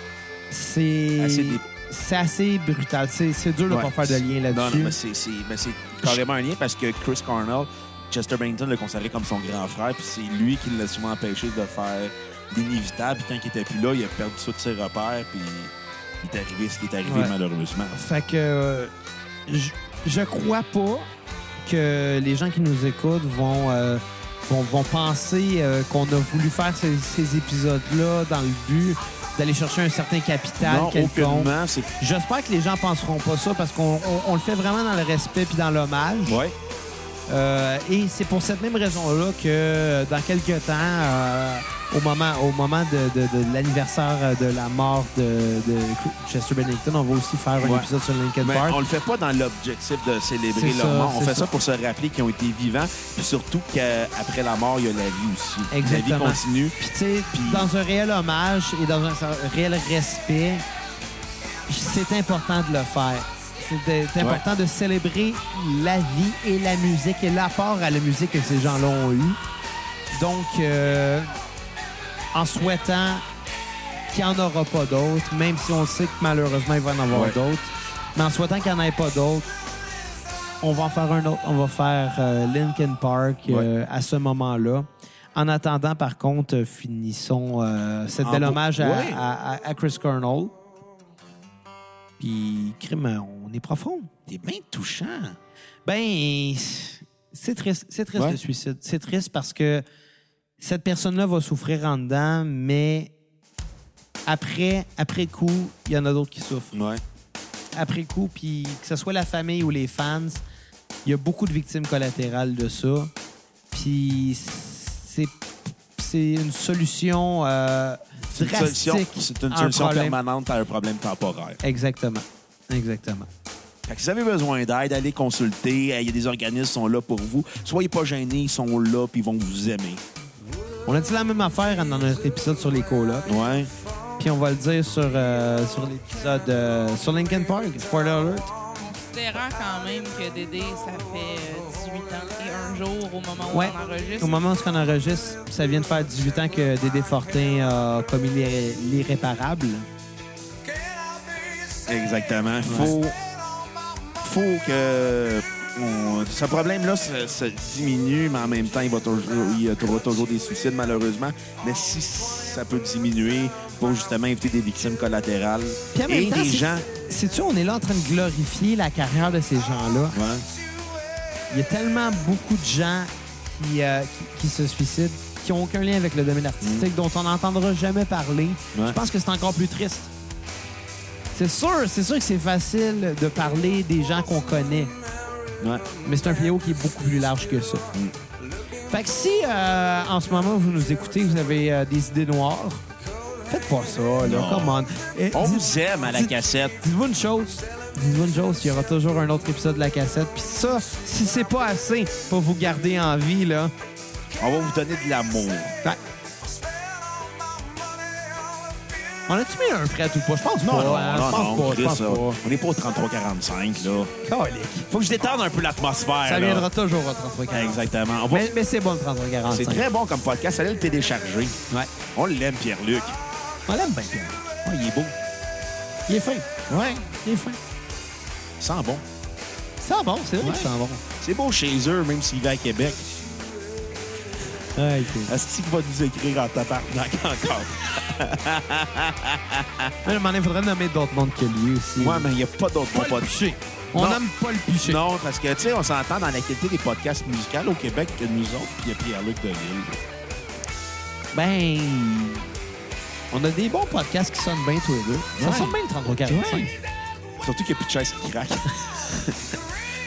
C'est Assez dé- c'est assez brutal. C'est c'est dur de ne Ouais. pas faire de lien Non, non, là-dessus. mais c'est, c'est- mais c'est carrément un lien parce que Chris Cornell, Chester Bennington le considérait comme son grand frère, puis c'est lui qui l'a souvent empêché de faire l'inévitable. Puis quand il était plus là, il a perdu tous ses repères, puis il est arrivé ce qui est arrivé Ouais. malheureusement. Fait que euh, je, je crois pas que les gens qui nous écoutent vont, euh, vont, vont penser euh, qu'on a voulu faire ces, ces épisodes-là dans le but d'aller chercher un certain capital non, quelconque. aucunement. C'est J'espère que les gens penseront pas ça parce qu'on on- on le fait vraiment dans le respect puis dans l'hommage. ouais. Euh, et c'est pour cette même raison-là que euh, dans quelques temps, euh, au moment, au moment de, de- de l'anniversaire euh, de la mort de, de Chester Bennington, on va aussi faire un Ouais. épisode sur Linkin Mais Park. on le fait pas dans l'objectif de célébrer C'est leur ça, mort. On c'est fait ça. ça. pour se rappeler qu'ils ont été vivants, puis surtout qu'après la mort, il y a la vie aussi. La vie Exactement. continue. Puis, tu sais, Puis- dans un réel hommage et dans un réel respect, c'est important de le faire. C'est de- c'est important de célébrer la vie et la musique et l'apport à la musique que ces gens-là ont eu. Donc, euh, en souhaitant qu'il n'y en aura pas d'autres, même si on sait que malheureusement, il va en avoir Ouais. d'autres, mais en souhaitant qu'il n'y en ait pas d'autres, on va en faire un autre. On va faire euh, Linkin Park euh, à ce moment-là. En attendant, par contre, euh, finissons euh, cet En bel beau- hommage à, Ouais. à- à- à Chris Cornell. Puis, crime, euh, on est profond. T'es bien touchant. Ben, c'est triste. C'est triste Ouais. le suicide. C'est triste parce que cette personne-là va souffrir en dedans, mais après, après coup, il y en a d'autres qui souffrent. Ouais. Après coup, puis que ce soit la famille ou les fans, il y a beaucoup de victimes collatérales de ça. Puis c'est c'est une solution euh, C'est une drastique. solution, c'est une à un solution problème. permanente à un problème temporaire. Exactement. Exactement. Fait que si vous avez besoin d'aide, allez consulter. Il y a des organismes qui sont là pour vous. Soyez pas gênés, ils sont là puis ils vont vous aimer. On a dit la même affaire dans notre épisode sur les colocs. Ouais. Puis on va le dire sur, euh, sur l'épisode euh, sur Linkin Park, spoiler alert. Considérant quand même que Dédé, ça fait euh, 18 ans et un jour au moment où Ouais. on enregistre. Au moment où on enregistre, ça vient de faire 18 ans que Dédé Fortin a commis l'irré- l'irréparable. Exactement. Faut, faut que on- ce problème-là se, se diminue, mais en même temps, il, va toujours, il y aura toujours des suicides, malheureusement. Mais si ça peut diminuer pour justement éviter des victimes collatérales Puis en même et temps, des c'est- gens. Sais-tu, on est là en train de glorifier la carrière de ces gens-là. Ouais. Il y a tellement beaucoup de gens qui, euh, qui, qui se suicident, qui n'ont aucun lien avec le domaine artistique, dont on n'entendra jamais parler. Ouais. Je pense que c'est encore plus triste. C'est sûr, c'est sûr que c'est facile de parler des gens qu'on connaît. Ouais. mais c'est un fléau qui est beaucoup plus large que ça. Fait que si euh, en ce moment vous nous écoutez, vous avez euh, des idées noires, faites pas ça, là, Non. come on. Eh, On dis- vous aime à la dis- cassette. Dites-vous une chose, dites-vous une chose, il y aura toujours un autre épisode de la cassette. Puis ça, si c'est pas assez pour vous garder en vie, là, ben, On va vous donner de l'amour. fait- On a-tu mis un fret ou pas? Je pense pas. hein, je pense pas, je Chris, pense là, pas. on n'est pas au 33-45, là. Colique. Faut que je détende un peu l'atmosphère. Ça là. viendra toujours au 33 40. Exactement. On va- Mais, mais c'est bon le 33 40. C'est très bon comme podcast. Allez le télécharger. Ouais. On l'aime, Pierre-Luc. On l'aime bien, Pierre. Oh, il est beau. Il est fin. Ouais, il est fin. Il sent bon. Ça sent bon, c'est vrai Ouais. que ça sent bon. C'est beau chez eux, même s'il va à Québec. Est-ce qu'il va nous écrire en tabarnak encore? Mais à un moment donné, il faudrait nommer d'autres mondes que lui aussi. Ouais, mais il n'y a pas d'autres bons pas le podcasts. piché. On Non. n'aime pas le piché. Non, parce que, tu sais, on s'entend dans la qualité des podcasts musicaux au Québec que nous autres, puis il y a Pierre-Luc Deville. Ben... On a des bons podcasts qui sonnent bien tous les deux. Ça Ouais. sonne bien le 3345. Surtout qu'il n'y a plus de chaise qui craque.